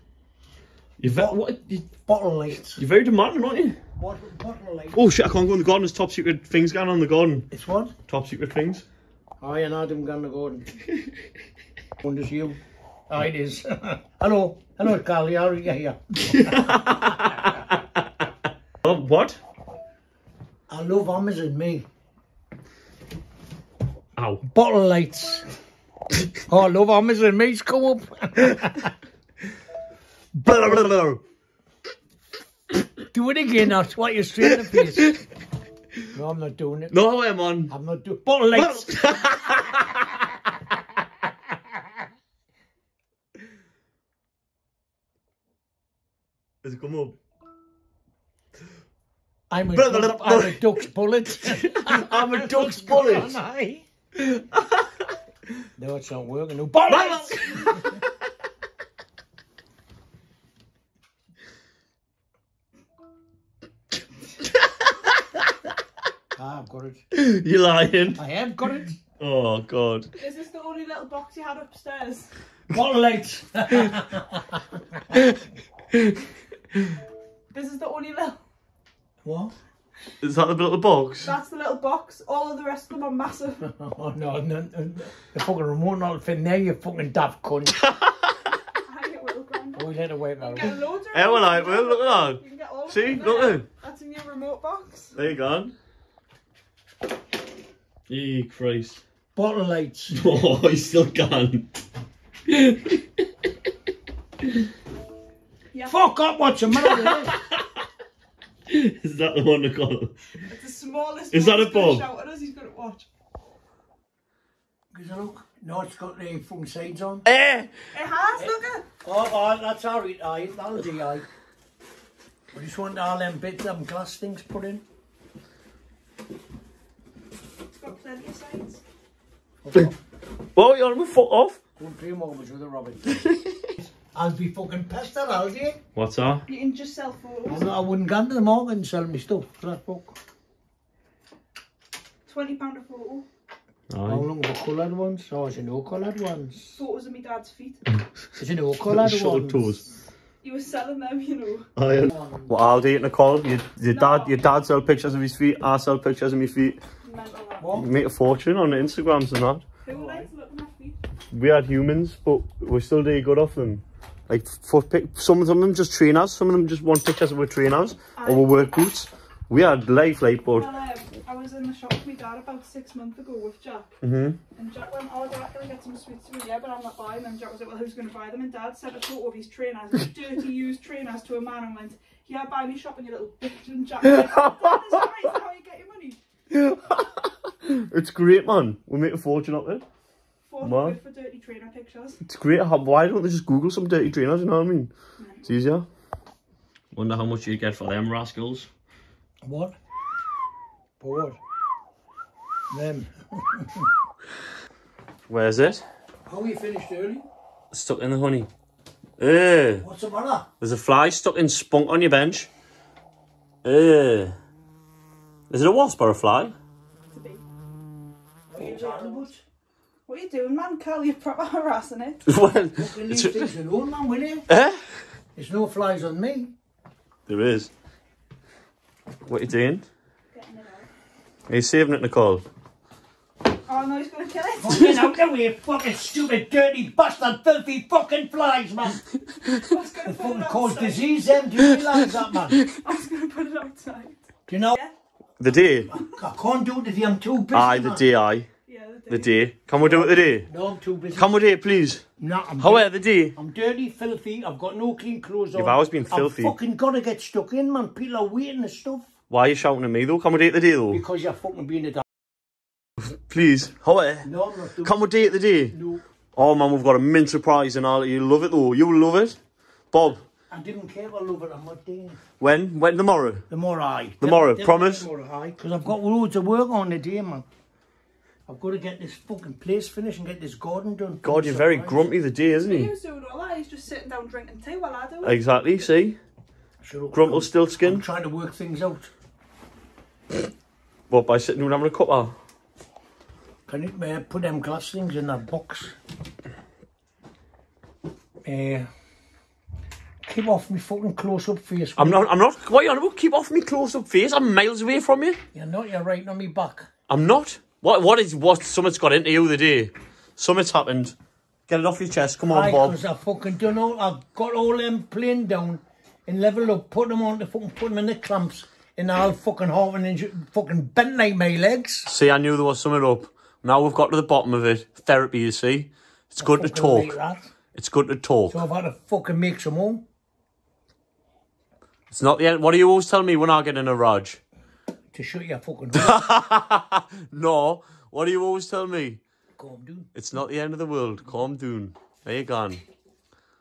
You're, ve- what, you- Bottle lights. you're very demanding, aren't you? What bottle lights? Oh shit, I can't go in the garden. There's top secret things going on in the garden. It's what? Top secret things. Oh, and I'm going to go and... Wonders you. Oh, it is. Hello. Hello, Carly. How are you here? oh, what? I love Amazon, me. Ow. Bottle lights. oh, I love Amazon, me's come up. Do it again, I'll swat you straight in the face. No, I'm not doing it. No, I'm on. I'm not doing Bottle lights. Has it come up? I'm a, duck. I'm a duck's bullet. I'm a duck's bullet. Am I? no, it's not working. No, bottle lights. Got it. You're lying. I have got it. Oh god. Is this the only little box you had upstairs? Bottle lights. This is the only little... what? Is that the little box? That's the little box. All of the rest of them are massive. Oh no, no, no, the fucking remote not fit in there, you fucking daft cunt. I will, Grandad. Oh, let her wait that Get loads of Eh, well, I will. Look at You can get all that. See? them Look there. there. That's in your remote box. There you go. Ye Christ. Bottle lights. Oh, he's still gone. Yeah. Fuck up, what's the matter with it? Is that the one to call? It's the smallest Is that a He's gonna bulb? Shout at us. He's going to watch. Gives a look. No, it's got the fucking sides on. Eh! It has. Look at. Oh, oh that's alright, aye. That'll do, aye. I just want all them bits, them glass things put in. It's got plenty of. Oh, you're on my foot off. Don't play moments with the Robin. I'll be fucking pissed at all day. What's that? You can just sell photos. I wouldn't go into the market and sell me stuff for that book. Twenty pound a photo. How Aye. long for coloured ones? Oh, is it no coloured ones? Photos of my dad's feet. Is it no coloured Short ones? toes. He was selling them, you know. Aye. Well, I'll do it, Nicole. Your, your dad, your dad sell pictures of his feet. I sell pictures of my feet. Mental that. What? You make a fortune on the Instagrams and that. Who likes looking at feet? We had humans, but we still do good off them. Like foot pic. Some of them just trainers. Some of them just want pictures of our trainers or our work boots. We had life like, but um, I was in the shop with my dad about six months ago with Jack. Mhm. And Jack went, oh, Dad, can I get some sweets for you? Yeah, but I'm not buying them. Jack was like, well, who's going to buy them? And Dad sent a photo of his trainers, his dirty used trainers to a man and went, yeah, buy me shopping, you little bitch. And Jack went, Dad, is that right? How you get your money? it's great, man. We make a fortune up there. Four What? for dirty trainer pictures. It's great. How- Why don't they just Google some dirty trainers? You know what I mean? It's easier. Wonder how much you get for them rascals. What? For what? Them. Where's it? How we finished early? Stuck in the honey. Eh. What's the matter? There's a fly stuck in spunk on your bench. Eh. Is it a wasp or a fly? To be. What are you talking? What are you doing, man? Carl, you're proper harassing it. well, Fucking leave things alone, man, will you? eh? There's no flies on me. There is. What are you doing? Getting it out. Are you saving it, Nicole? Oh no, he's gonna kill it. Fucking out the way, fucking stupid, dirty, bastard, filthy fucking flies, man. I was gonna They put fucking it cause disease, them. Do you realise that, man? Do I was gonna put it outside. Do you know? The day. I can't do it today, I'm too busy. Aye, the man. day, aye. Yeah, The day. Can we do it the day? No, I'm too busy. Can we do it, please? No, I'm How are the day? I'm dirty, filthy. I've got no clean clothes on. You've always been filthy. I've fucking got to get stuck in, man. People are waiting and stuff Why are you shouting at me though? Can we date the day though? because you're fucking being a dad. Please. How are No, I'm not doing Can we date the day? No, Oh man, we've got a mint surprise and all. You love it though. You will love it. Bob, I didn't care about love it. I'm not doing it. when? When? Tomorrow? Tomorrow, aye. Tomorrow, Definitely promise? Tomorrow, aye. Because I've got loads of work on today, man. I've got to get this fucking place finished and get this garden done. God, you're very Surprise. grumpy the day, isn't He he? was doing all that. He's just sitting down drinking tea while I do it. Exactly, see? Shut up. Grumple still I'm skin. trying to work things out. What, by sitting down having a cuppa? Can you uh, put them glass things in that box? Uh, keep off me fucking close up face. I'm not, I'm not, what are you on about? Keep off me close up face. I'm miles away from you. You're not, you're right on me back. I'm not. What, what is, what, something's got into you the day. Something's happened. Get it off your chest. Come on, Aye, Bob. I fucking done all, I've got all them plain down and level up, put them on the fucking, put them in the clamps and I'll fucking half an inch, fucking bent like my legs. See, I knew there was something up. Now we've got to the bottom of it. Therapy, you see. It's good to talk. It's good to talk. So I've had to fucking make some more. It's not the end. What do you always tell me when I get in a Raj? to shut your fucking. No. What do you always tell me? Calm down. It's not the end of the world. Calm down. There you gone. You